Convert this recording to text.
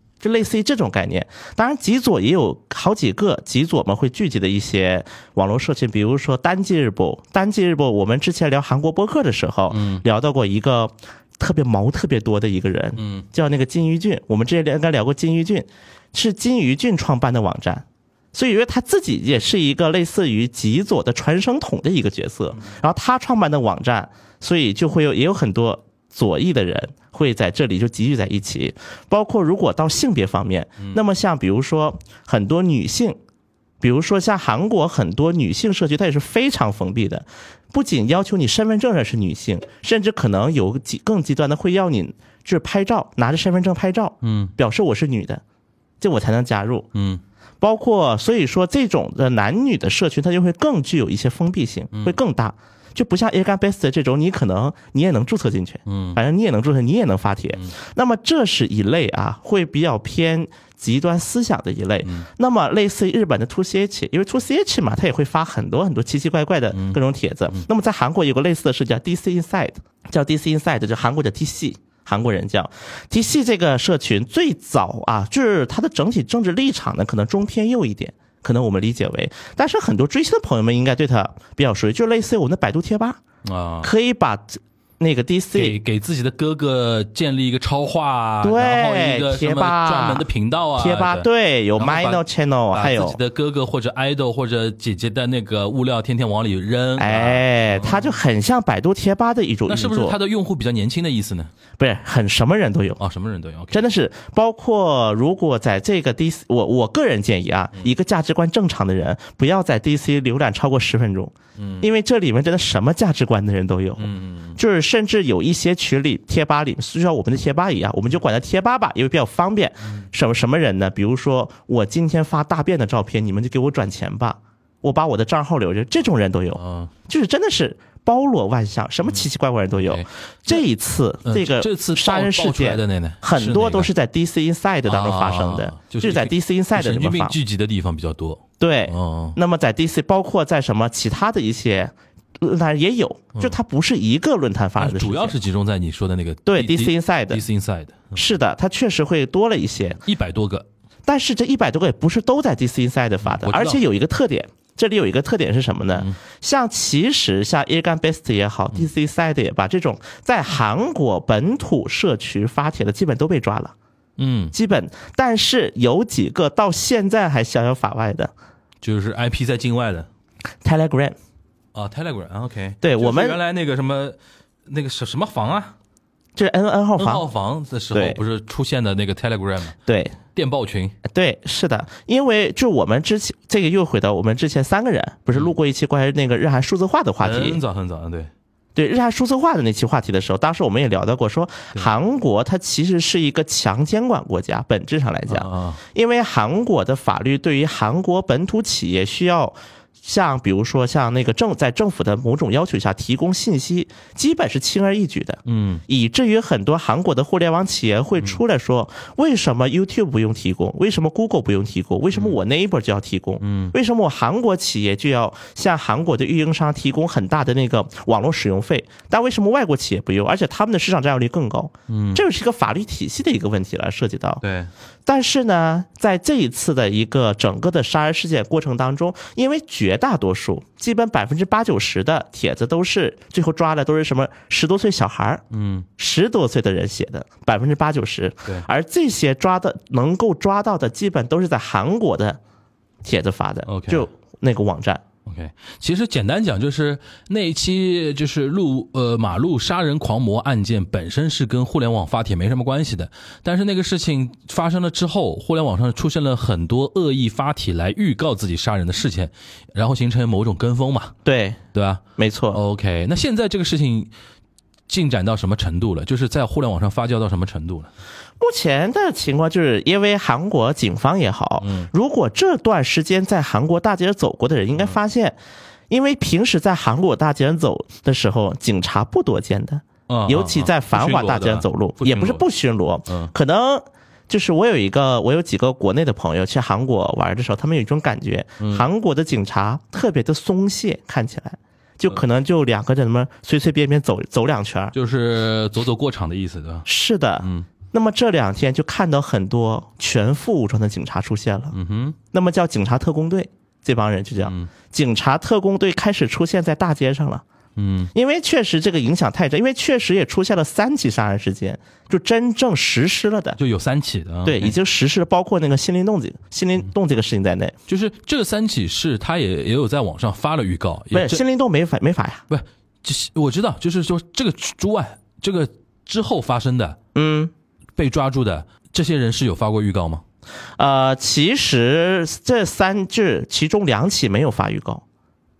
就类似于这种概念，当然极左也有好几个极左们会聚集的一些网络社群，比如说单季日报。单季日报，我们之前聊韩国播客的时候，聊到过一个特别毛特别多的一个人，嗯，叫那个金鱼俊。我们之前应该聊过金鱼俊，是金鱼俊创办的网站。所以，因为他自己也是一个类似于极左的传声筒的一个角色，然后他创办的网站，所以就会有也有很多左翼的人会在这里就集聚在一起。包括如果到性别方面，那么像比如说很多女性，比如说像韩国很多女性社区，它也是非常封闭的，不仅要求你身份证上是女性，甚至可能有极更极端的会要你就是拍照，拿着身份证拍照，嗯，表示我是女的，这我才能加入。嗯，包括所以说这种的男女的社群，它就会更具有一些封闭性，会更大。就不像 a g a Best 这种，你可能你也能注册进去，嗯，反正你也能注册，你也能发帖。那么这是一类啊，会比较偏极端思想的一类。那么类似于日本的 Two CH，因为 Two CH 嘛，它也会发很多很多奇奇怪怪的各种帖子。那么在韩国有个类似的是叫 DC Inside，叫 DC Inside，就韩国叫 T 系。韩国人叫 T 系这个社群最早啊，就是它的整体政治立场呢，可能中偏右一点，可能我们理解为，但是很多追星的朋友们应该对它比较熟悉，就类似于我们的百度贴吧，啊，可以把那个 DC 给给自己的哥哥建立一个超话啊，对然后一个什贴么吧专门的频道啊，贴吧，对，对，有然后把 Minor Channel，把哦还有自己的哥哥或者 idol 或者姐姐的那个物料天天往里扔，啊，哎，它就很像百度贴吧的一种那运是不是作，他的用户比较年轻的意思呢？不是很什么人都有。哦，什么人都有，OK，真的是，包括如果在这个 DC，我我个人建议嗯啊，一个价值观正常的人，不要在 DC 浏览超过十分钟，嗯，因为这里面真的什么价值观的人都有，嗯，就是甚至有一些群里贴吧里，就像我们的贴吧一样，我们就管它贴吧吧，因为比较方便。嗯什么什么人呢？比如说我今天发大便的照片，你们就给我转钱吧，我把我的账号留着，这种人都有，啊，就是真的是。包罗万象，什么奇奇怪怪的都有。嗯对这一次，嗯这个这次爆杀人事爆出来件的那呢，很多都是是在 DC Inside 当中发生啊的啊啊，就就是是在 DC 那个 Inside 里神经面病发。聚集的地方比较多，对，哦，那么在 DC 包括在什么其他的一些论坛也有，就它不是一个论坛发生的事主情，要是集中在你说的那个对 D- DC Inside。 DC Inside 是的，它确实会多了一些，一百多个，但是这一百多个也不是都在 DC Inside 发的我，知道而且有一个特点，这里有一个特点是什么呢？像其实像 i r g a n Best 也好，DC Inside 也罢，这种在韩国本土社区发帖的，基本都被抓了。嗯，基本，但是有几个到现在还逍遥法外的就是 IP 在境外的， Telegram，啊，Telegram，OK，、对就是我们原来那个什么那个什什么房啊，这是 N N 号 N 号房，房的时候对不是出现的那个 Telegram 吗对电报群，对，是的，因为就我们之前嗯这个又回到我们之前三个人不是录过一期关于那个日韩数字化的话题，很早很早，对，对日韩数字化的那期话题的时候，当时我们也聊到过，说韩国它其实是一个强监管国家，本质上来讲，啊，因为韩国的法律对于韩国本土企业需要。像比如说，像那个政在政府的某种要求下提供信息，基本是轻而易举的。嗯，以至于很多韩国的互联网企业会出来说，为什么 YouTube 不用提供？为什么 Google 不用提供？为什么我 Neighbor 就要提供？嗯，为什么我韩国企业就要向韩国的运营商提供很大的那个网络使用费？但为什么外国企业不用？而且他们的市场占有率更高？嗯，这个是一个法律体系的一个问题了，涉及到。对，但是呢，在这一次的一个整个的杀人事件过程当中，因为绝大多数，基本百分之八九十的帖子都是最后抓的都是什么十多岁小孩儿，嗯，十多岁的人写的，百分之八九十。对而这些抓的能够抓到的，基本都是在韩国的帖子发的 OK 就那个网站。 OK，其实简单讲就是那一期就是路呃马路杀人狂魔案件本身是跟互联网发帖没什么关系的，但是那个事情发生了之后，互联网上出现了很多恶意发帖来预告自己杀人的事件，然后形成某种跟风嘛，对，对吧没错。 ？OK，那现在这个事情进展到什么程度了？就是在互联网上发酵到什么程度了？目前的情况就是因为韩国警方也好，如果这段时间在韩国大街上走过的人，应该发现，因为平时在韩国大街上走的时候，警察不多见的，啊、尤其在繁华大街上走嗯路，啊也不是不行。巡逻嗯，可能。就是我有一个，我有几个国内的朋友去韩国玩的时候，他们有一种感觉，韩国的警察特别的松懈，看起来就可能就两个人什么随随便便走走两圈儿，就是走走过场的意思，对吧？是的，嗯。那么这两天就看到很多全副武装的警察出现了，嗯哼，那么叫警察特工队，这帮人就叫、警察特工队开始出现在大街上了。嗯，因为确实这个影响太大，因为确实也出现了三起杀人事件，就真正实施了的，就有三起的啊，对，已经实施了，包括那个心灵洞这个心灵嗯洞这个事情在内，就是这三起是他也也有在网上发了预告，不也是这心灵洞没法没法呀，不是就是我知道，就是说这个之外，这个之后发生的嗯，被抓住的这些人是有发过预告吗？呃，其实这三至其中两起没有发预告，